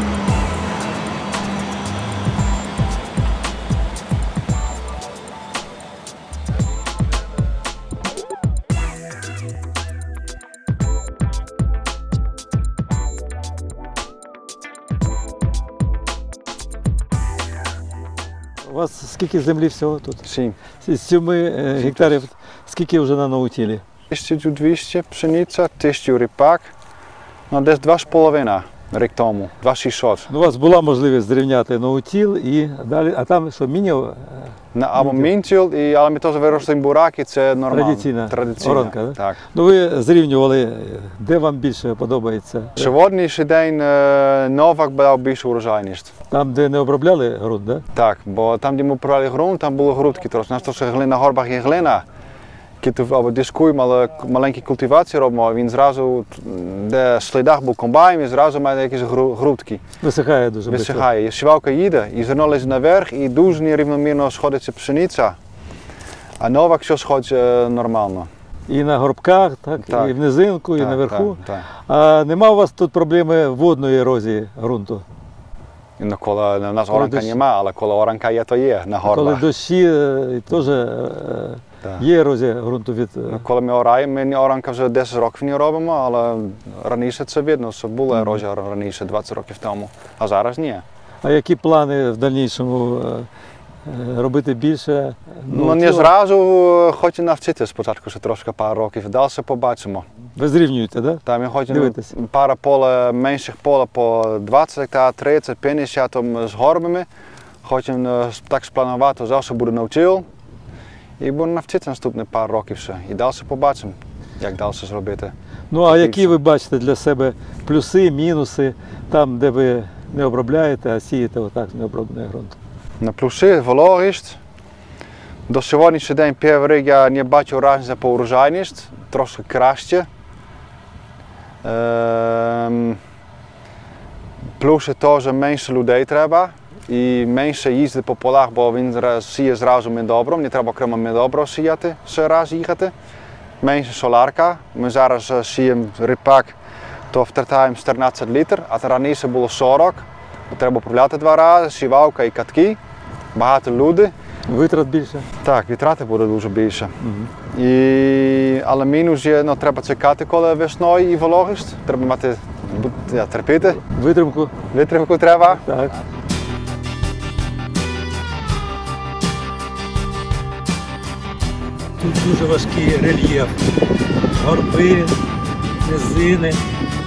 помаленьку, вас скільки землі всього тут? Сім. З 7 гектарів, скільки вже на наутілі? 1200 пшениця, 1000 ріпак. Ну, десь 2,5 рік тому, 2600. Ну, у вас була можливість зрівняти наутіл і далі, а там що, мінів? На, або Мінтіл. і, але ми теж виростимо бураки, це нормально. Традиційна Традиційна. оранка, да? так? Ну ви зрівнювали, де вам більше подобається? Сьогоднішній день е, Новак брав більшу урожайність. Там, де не обробляли ґрунт, да? Так, бо там, де ми брали ґрунт, там були грудки трошки. У нас трошки глина на горбах є глина. Або дискуємо, але маленькі культивації робимо, він зразу, де слідах був комбайн, він зразу має якісь гру- грудки. Висихає дуже. Висихає. І сівалка їде, і зерно лежить наверх, і дуже нерівномірно сходиться пшениця. А новак все сходить е, нормально. І на горбках, так, Так. і в низинку, і наверху. Так, так. А нема у вас тут проблеми водної ерозії ґрунту? І на коло, у нас Коли оранка дощ- нема, але коло оранка є, то є на Коли дощі е, теж е, Так. є ерозія ґрунту від. е, Ну, Коли ми oraємо, ми оранка вже 10 років не робимо, але раніше це видно, що була ерозія раніше, 20 років тому, а зараз ні. А які плани в дальнішому е, е, робити більше? Ну, не тіла? зразу хочу навчитися спочатку ще трошки пару років, далі побачимо. Ви зрівнюєте, так? Да? Там я хочу ну, пара поле, менших поля по 20 гектар, 30, 50 там з горбами. Хочемо е, так спланувати, завжди буде навчив. І буду навчитися наступні пару років ще. І далі побачимо, як далі зробити. Ну а які ви бачите для себе плюси, мінуси, там, де ви не обробляєте, а сієте отак необроблений ґрунт? На плюси вологість. До сьогоднішнього день перший рік я не бачу різниці по урожайність, трошки краще. Ем, плюси теж менше людей треба і менше їздити по полах, бо він сіє зразу медобром, не треба окремо медобро сіяти, ще раз їхати. Менше соларка. Ми зараз е, сіємо ріпак, то втратаємо 14 літр, а раніше було 40. Треба управляти два рази, сівалка і катки, багато людей. Витрат більше? Так, витрати буде дуже більше. Угу. І, але мінус є, ну, треба чекати, коли весною і вологість. Треба мати терпіти, Витримку? витримку треба. Так. Тут дуже важкий рельєф. Горби, низини.